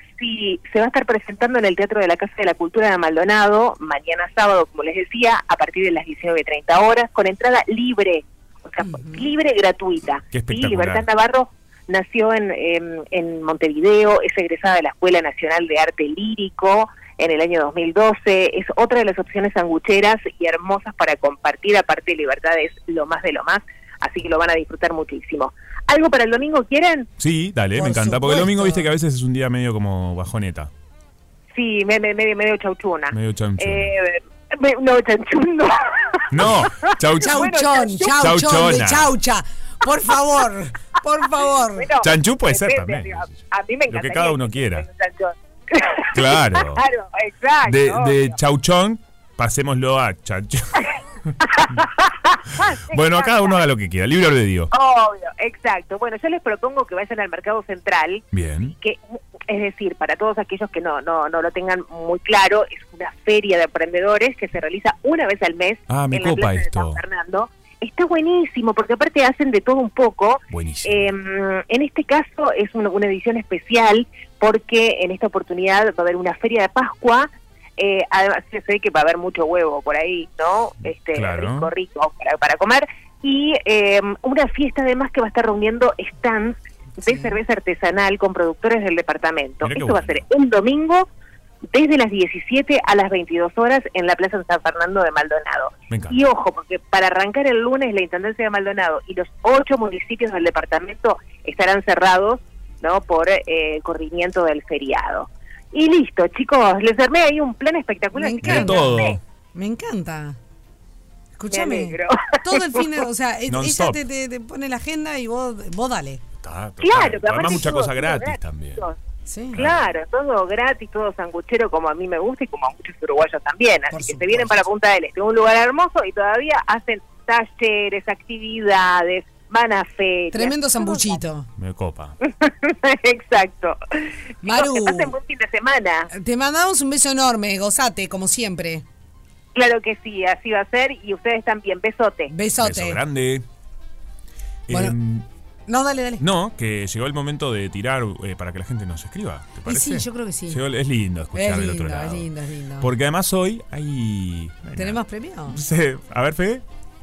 Sí, se va a estar presentando en el Teatro de la Casa de la Cultura de Maldonado, mañana sábado, como les decía, a partir de las 19.30 horas, con entrada libre, o sea, libre, gratuita. Y Qué espectacular. Libertad Navarro nació en, em, en Montevideo, es egresada de la Escuela Nacional de Arte Lírico en el año 2012, es otra de las opciones angucheras y hermosas para compartir, aparte Libertad es lo más de lo más, así que lo van a disfrutar muchísimo. ¿Algo para el domingo quieren? Sí, dale, Por me encanta. Porque el domingo, supuesto. viste que a veces es un día medio como bajoneta. Sí, me- me- medio, medio chauchuna. Medio chanchón. Eh, me- no, chanchundo. No, chau, chau. Chauchón, chau- chauchón, de chauchona. chaucha. Por favor, por favor. Bueno, Chanchú puede ser depende, también. A, a mí me Lo encanta. que cada uno quiera. Claro. Claro. claro, exacto. De, de obvio. chauchón, pasémoslo a chanchón. bueno, a cada uno haga lo que quiera. Libre Eh, albedrío. Ah, Obvio, exacto. Bueno, yo les propongo que vayan al mercado central, Bien. que es decir, para todos aquellos que no, no, no lo tengan muy claro, es una feria de emprendedores que se realiza una vez al mes Ah, me en la copa Plaza de esto. San Fernando. Está buenísimo, porque aparte hacen de todo un poco. Buenísimo. Eh, en este caso es un- una edición especial porque en esta oportunidad va a haber una feria de Pascua. eh, además, se ve que va a haber mucho huevo por ahí, ¿no? Este, Claro. Rico, rico para, para comer. Y eh, una fiesta además que va a estar reuniendo stands de cerveza artesanal con productores del departamento. Mirá qué Esto va a bueno. ser el domingo desde las 17 a las 22 horas en la Plaza San Fernando de Maldonado. Me encanta. Y ojo, porque para arrancar el lunes la Intendencia de Maldonado y los ocho municipios del departamento estarán cerrados no por eh, el corrimiento del feriado. Y listo, chicos, les armé ahí un plan espectacular. Me así que me De todo. armé. Me encanta. Me Escúchame. alegro. Todo el fin, de- o sea, e- ella Non-stop. te, te- te pone la agenda y vos, vos dale. Está, total. Claro, que Además, aparte mucha todo- cosa todo gratis también. chicos. Sí. Claro, todo gratis, todo sanguchero como a mí me gusta y como a muchos uruguayos también. Así Por que supuesto. se vienen para Punta del Este, un lugar hermoso y todavía hacen talleres, actividades, van a ferias. Tremendo Todo zambuchito. Me copa. Exacto. Maru. Chicos, que pasen buen fin de semana. Te mandamos un beso enorme, gozate, como siempre. Claro que sí, así va a ser. Y ustedes también. Besote. Besote. Beso grande. Bueno. Em, no, dale, dale. no, que llegó el momento de tirar eh, para que la gente nos escriba. ¿Te parece? sí, yo creo que sí. Llegó el- es lindo escuchar Es del lindo, otro lado. es lindo, es lindo. Porque además hoy hay. ¿Tenemos premio? Sí, A ver, Fede.